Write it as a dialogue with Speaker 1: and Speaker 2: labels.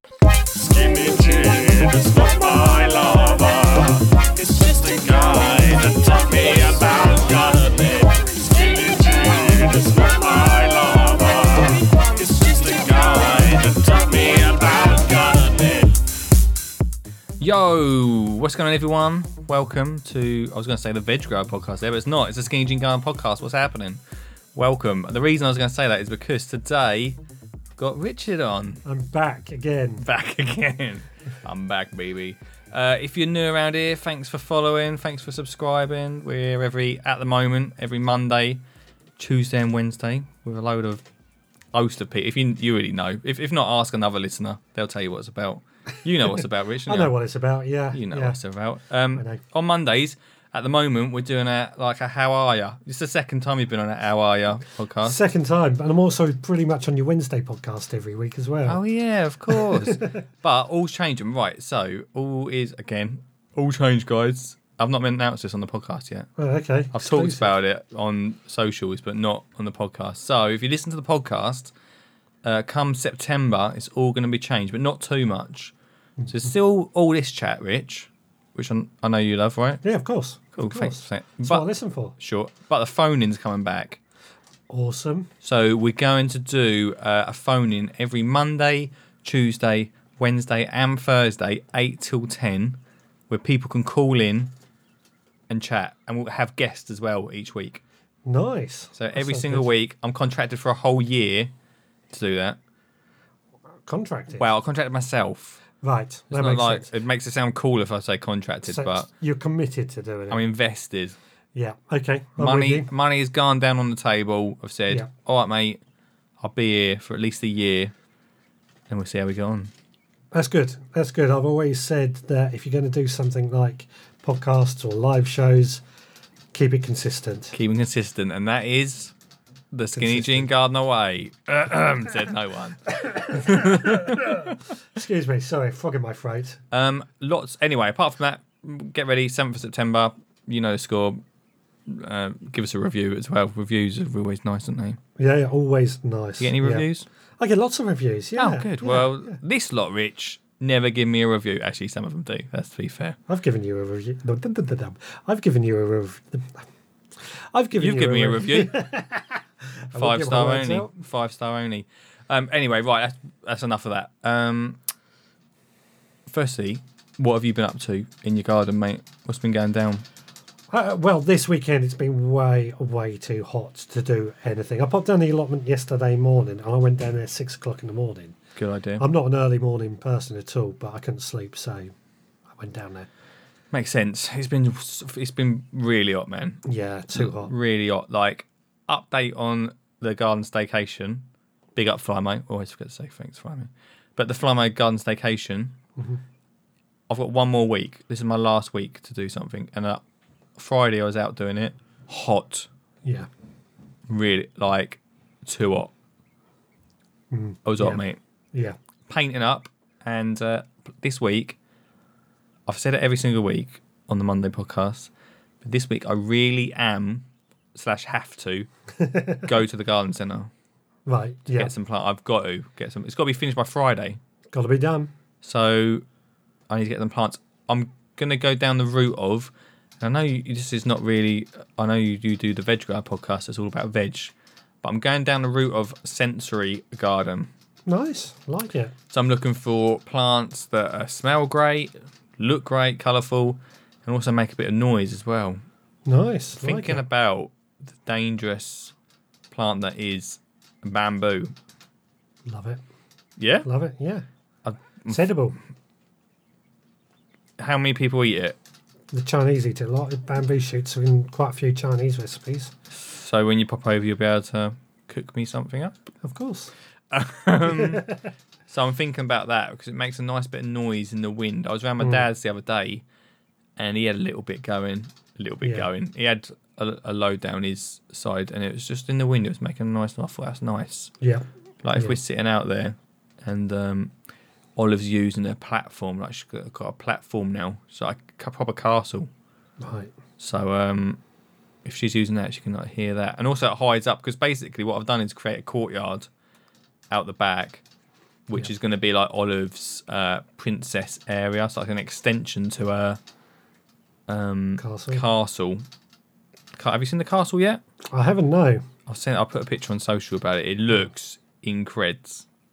Speaker 1: It's not my lover. It's just a guy that taught me about gardening. Skinny Jane is not my lover. It's just a guy that taught me about gardening.
Speaker 2: Yo, what's going on, everyone? Welcome to, I was going to say the Veg Grower podcast there, but it's not. It's a Skinny Jean Garden podcast. What's happening? Welcome. The reason I was going to say that is because today I've got Richard on.
Speaker 3: I'm back again.
Speaker 2: Back again. I'm back, baby. Uh, if you're new around here, thanks for following. Thanks for subscribing. We're every, at the moment, every Monday, Tuesday, and Wednesday with a load of host of people. If you, you already know, if, if not, ask another listener. They'll tell you what it's about. You know what's about, Richard.
Speaker 3: I know what it's about. Yeah,
Speaker 2: you know
Speaker 3: yeah.
Speaker 2: what it's about. Um,
Speaker 3: I know.
Speaker 2: On Mondays, at the moment, we're doing a like a How Are Ya? It's the second time you've been on a How Are Ya podcast.
Speaker 3: Second time, and I'm also pretty much on your Wednesday podcast every week as well.
Speaker 2: oh yeah, of course. but all's changing, right? So all is again, all change, guys. I've not been announced this on the podcast yet.
Speaker 3: Oh, okay.
Speaker 2: I've
Speaker 3: Exclusive.
Speaker 2: talked about it on socials, but not on the podcast. So if you listen to the podcast, uh, come September, it's all going to be changed, but not too much.
Speaker 3: Mm-hmm.
Speaker 2: So it's still all this chat, Rich, which I I know you love, right?
Speaker 3: Yeah, of course.
Speaker 2: Cool,
Speaker 3: of course.
Speaker 2: thanks. thanks.
Speaker 3: That's
Speaker 2: But-
Speaker 3: what I listen for.
Speaker 2: Sure. But the phone in's coming back.
Speaker 3: Awesome.
Speaker 2: So we're going to do uh, a phone in every Monday, Tuesday, Wednesday, and Thursday, 8 till 10, where people can call in and chat. And we'll have guests as well each week.
Speaker 3: Nice.
Speaker 2: So every single week, I'm contracted for a whole year to do that.
Speaker 3: week. Contracted.
Speaker 2: Well, I contracted myself.
Speaker 3: right.
Speaker 2: It's
Speaker 3: that
Speaker 2: not
Speaker 3: makes
Speaker 2: like
Speaker 3: sense.
Speaker 2: it makes it sound cool if I say contracted,
Speaker 3: So
Speaker 2: but
Speaker 3: you're committed to doing it.
Speaker 2: I'm invested.
Speaker 3: yeah. Okay. I'm with
Speaker 2: money
Speaker 3: you.
Speaker 2: money has gone down on the table. I've said,
Speaker 3: Yeah.
Speaker 2: all right, mate, I'll be here for at least a year, and we'll see how we go on.
Speaker 3: That's good. That's good. I've always said that if you're going to do something like podcasts or live shows, keep it consistent.
Speaker 2: Keeping consistent, and that is the skinny jean garden away. said no one.
Speaker 3: Excuse me. Sorry, frog in my throat.
Speaker 2: Um, lots. Anyway, apart from that, get ready. Seventh of September. You know the score. Uh, give us a review as well. Reviews are always nice, aren't they? You
Speaker 3: Yeah, yeah, always nice.
Speaker 2: get any
Speaker 3: Yeah.
Speaker 2: reviews?
Speaker 3: I get lots of reviews. Yeah.
Speaker 2: oh, good.
Speaker 3: yeah.
Speaker 2: well, this lot, Rich, never give me a review. Actually, some of them do. That's to be fair.
Speaker 3: I've given you a review. no, dum, dum, dum, dum. I've given you a review. I've given
Speaker 2: You've
Speaker 3: you
Speaker 2: given
Speaker 3: a
Speaker 2: me a
Speaker 3: rev-
Speaker 2: review.
Speaker 3: I won't
Speaker 2: Five
Speaker 3: get my
Speaker 2: star
Speaker 3: words
Speaker 2: only.
Speaker 3: out.
Speaker 2: Five star only. Um, anyway, right, that's, that's enough of that. Um, firstly, what have you been up to in your garden, mate? What's been going down?
Speaker 3: Uh, well, this weekend it's been way, way too hot to do anything. I popped down the allotment yesterday morning, and I went down there at six o'clock in the morning.
Speaker 2: Good idea.
Speaker 3: I'm not an early morning person at all, but I couldn't sleep, so I went down there.
Speaker 2: Makes sense. It's been it's been really hot, man.
Speaker 3: Yeah, too
Speaker 2: Mm.
Speaker 3: hot.
Speaker 2: Really hot. Like update on the garden staycation. Big up Flymo. Always forget to say thanks, Flymo. But the Flymo garden staycation. I've got one more week. This is my last week to do something, and uh, Friday I was out doing it. Hot.
Speaker 3: Yeah,
Speaker 2: really like too hot. I
Speaker 3: Mm.
Speaker 2: was
Speaker 3: yeah.
Speaker 2: hot, mate.
Speaker 3: yeah.
Speaker 2: Painting up, and uh, this week, I've said it every single week on the Monday podcast, but this week I really am slash have to go to the garden centre
Speaker 3: Right. Yeah,
Speaker 2: get some plant. I've got to get some. It's got to be finished by Friday,
Speaker 3: got to be done.
Speaker 2: so I need to get them plants. I'm gonna go down the route of. And I know you, this is not really. I know you, you do the veg guy podcast. It's all about veg, but I'm going down the route of sensory garden.
Speaker 3: Nice, like it.
Speaker 2: So I'm looking for plants that uh, smell great, look great, colourful, and also make a bit of noise as well.
Speaker 3: Nice. like
Speaker 2: Thinking
Speaker 3: it.
Speaker 2: about the dangerous plant that is bamboo.
Speaker 3: love it,
Speaker 2: Yeah.
Speaker 3: love it. Yeah,
Speaker 2: I-
Speaker 3: it's edible.
Speaker 2: How many people eat it?
Speaker 3: the Chinese eat it a lot. The Bamboo shoots are in quite a few Chinese recipes.
Speaker 2: So when you pop over, you'll be able to cook me something up.
Speaker 3: Of course.
Speaker 2: Um, So I'm thinking about that because it makes a nice bit of noise in the wind. I was around my
Speaker 3: Mm.
Speaker 2: dad's the other day, and he had a little bit going, a little bit
Speaker 3: Yeah.
Speaker 2: going. He had a, a load down his side, and it was just in the wind. It was making a nice. noise. I thought that's nice.
Speaker 3: Yeah.
Speaker 2: Like if
Speaker 3: Yeah.
Speaker 2: we're sitting out there, and um, Olive's using a platform. Like she's got, got a platform now, so like a proper castle.
Speaker 3: Right.
Speaker 2: So um, if she's using that, she can like hear that, and also it hides up because basically what I've done is create a courtyard out the back, which is going to be like Olive's uh, princess area. It's like an extension to her Mm.
Speaker 3: Castle.
Speaker 2: castle. Ca- Have you seen the castle yet?
Speaker 3: I haven't no.
Speaker 2: I've seen. I put a picture on social about it. It looks increds.